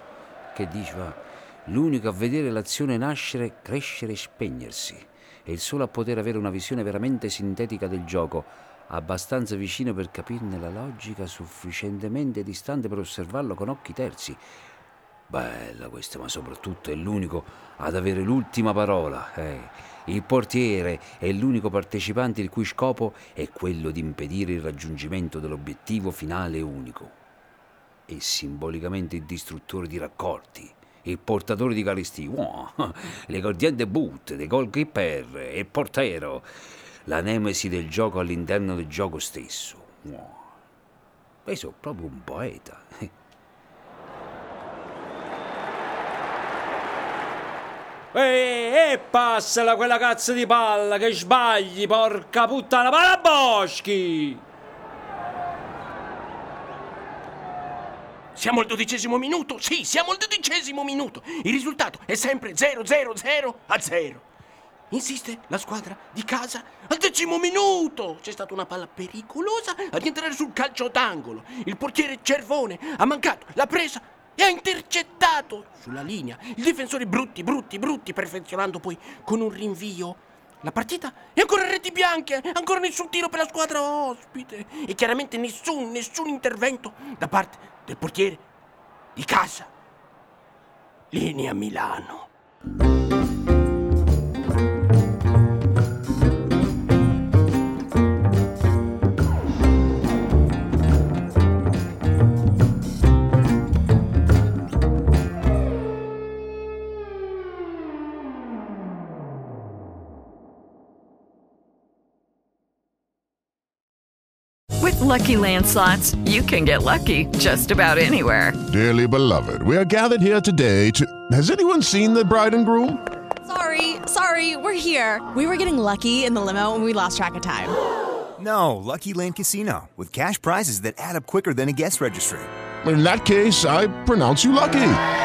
Che diceva? L'unico a vedere l'azione nascere, crescere e spegnersi. E il solo a poter avere una visione veramente sintetica del gioco, abbastanza vicino per capirne la logica, sufficientemente distante per osservarlo con occhi terzi. Bella questa, ma soprattutto è l'unico ad avere l'ultima parola. Eh il portiere è l'unico partecipante il cui scopo è quello di impedire il raggiungimento dell'obiettivo finale unico. È simbolicamente il distruttore di raccordi, il portatore di carestie, wow, le cordiente boot dei goalkeeper e il portero, la nemesi del gioco all'interno del gioco stesso. Wow. E sono proprio un poeta. E, e passala quella cazzo di palla che sbagli, porca puttana, Paraboschi! Siamo al dodicesimo minuto? Sì, siamo al dodicesimo minuto. Il risultato è sempre 0-0-0 a 0. Insiste la squadra di casa al decimo minuto. C'è stata una palla pericolosa ad entrare sul calcio d'angolo. Il portiere Cervone ha mancato la presa e ha intercettato sulla linea il difensore Brutti, Brutti, Brutti, perfezionando poi con un rinvio la partita è ancora reti bianche, ancora nessun tiro per la squadra ospite e chiaramente nessun, nessun intervento da parte del portiere di casa. Linea Milano. Lucky Land slots, you can get lucky just about anywhere. Dearly beloved, we are gathered here today to. Has anyone seen the bride and groom? Sorry, sorry, we're here. We were getting lucky in the limo and we lost track of time. No, Lucky Land Casino, with cash prizes that add up quicker than a guest registry. In that case, I pronounce you lucky.